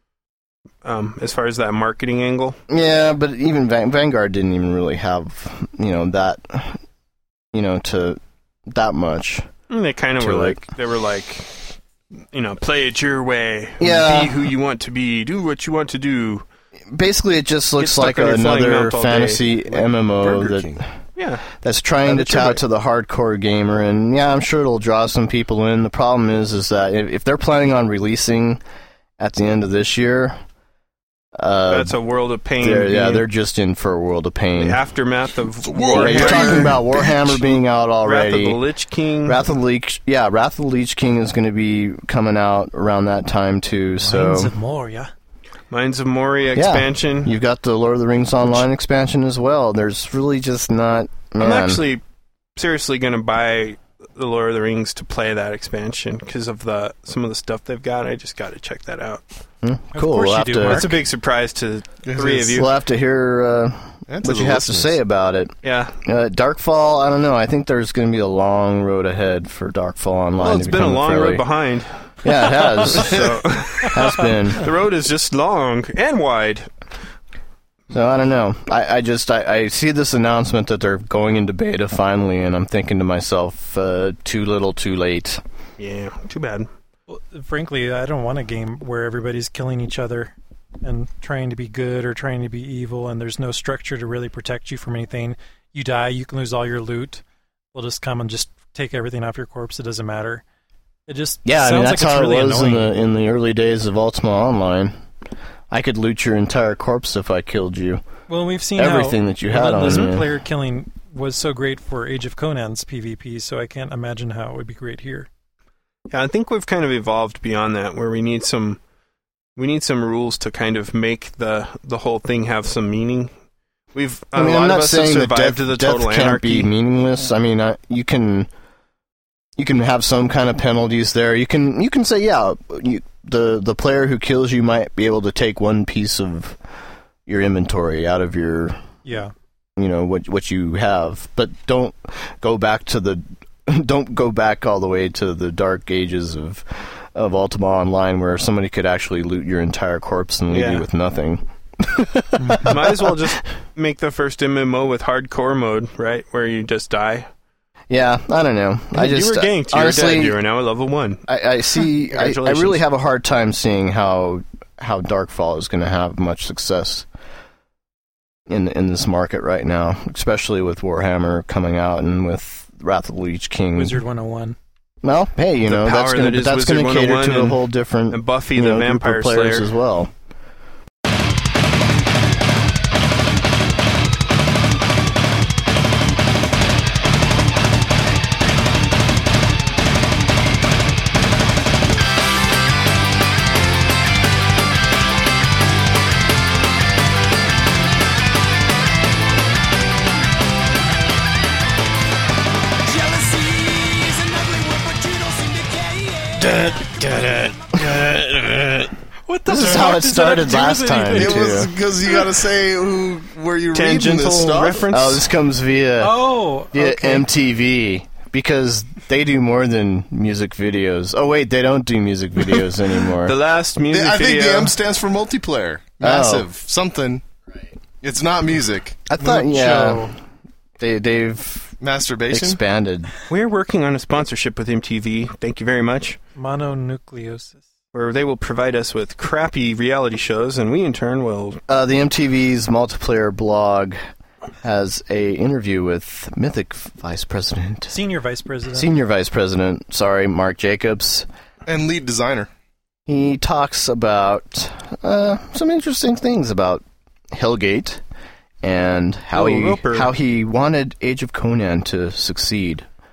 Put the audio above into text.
um, as far as that marketing angle, Yeah, but even Van- Vanguard didn't even really have, you know, that, you know, to that much. And they kind of to were it. like they were like you know play it your way Yeah. be who you want to be do what you want to do basically it just looks stuck like on your flying another mount all day. fantasy MMO Burger that, King. yeah that's trying to That's your tout right. to the hardcore gamer and yeah I'm sure it'll draw some people in the problem is is that if, if they're planning on releasing at the end of this year uh, that's a world of pain they're, yeah being they're just in for a world of pain the aftermath of yeah, you're Warhammer, talking about Warhammer being out Wrath of the already Lich King Wrath of the Leech yeah Wrath of the Leech King is going to be coming out around that time too so Mines of Moria. Mines of Moria Yeah. expansion You've got the Lord of the Rings online expansion as well. There's really just not. Man. I'm actually seriously gonna buy the Lord of the Rings to play that expansion because of the some of the stuff they've got I just got to check that out Hmm, cool. course We'll you have do, to. Mark. that's a big surprise to It three is. of you We'll have to hear uh, And to what the you have to listeners. say about it. yeah Uh, Darkfall. I don't know. I think there's going to be a long road ahead for Darkfall Online. well to it's been a become long fairly- road behind Yeah, it has. so has been. the road is just long and wide So I don't know. I, I just I, I see this announcement that they're going into beta finally, and I'm thinking to myself, uh, too little, too late. Yeah, too bad. Well, frankly, I don't want a game where everybody's killing each other and trying to be good or trying to be evil, and there's no structure to really protect you from anything. You die, you can lose all your loot. They'll just come and just take everything off your corpse. It doesn't matter. It just Yeah, I sounds mean that's like it's how really it was annoying. in the in the early days of Ultima Online. I could loot your entire corpse if I killed you. Well, we've seen Everything how that you had on relentless you. player killing was so great for Age of Conan's PvP, so I can't imagine how it would be great here. Yeah, I think we've kind of evolved beyond that, where we need some we need some rules to kind of make the the whole thing have some meaning. We've a I mean, lot I'm of not us have saying that survived death, to the death total can't anarchy. be meaningless. I mean, I, you can you can have some kind of penalties there. You can you can say, yeah, you, the the player who kills you might be able to take one piece of your inventory out of your Yeah. you know what what you have, but don't go back to the don't go back all the way to the dark ages of of Ultima Online where somebody could actually loot your entire corpse and leave Yeah. you with nothing. Might as well just make the first MMO with hardcore mode, right? Where you just die. Yeah, I don't know. I just uh, you were ganked. You're honestly dead. You're now at level one. I, I see. I, I Congratulations. really have a hard time seeing how how Darkfall is going to have much success in in this market right now, especially with Warhammer coming out and with Wrath of the Leech King. Wizard 101. Well, hey, you The know that's power going that to is that's Wizard going to cater 101 to a and- whole different And Buffy you the know, group of Vampire players Slayer. as well. What This is how it started last time It was too. because you gotta say who were you reading this Tangential stuff. reference. Oh, this comes via Oh, via okay. MTV because they do more than music videos. Oh wait, they don't do music videos anymore. the last music I think video. the M stands for multiplayer. Oh. Massive something. It's not music. I thought, yeah, they they've Masturbation. expanded. We're working on a sponsorship with MTV. Thank you very much. Mononucleosis. Where they will provide us with crappy reality shows, and we in turn will. Uh, the MTV's multiplayer blog has a interview with Mythic Vice President, Senior Vice President. Senior Vice President, sorry, Mark Jacobs. and lead designer. He talks about uh, some interesting things about Hellgate and how Oh, he Roper. how he wanted Age of Conan to succeed.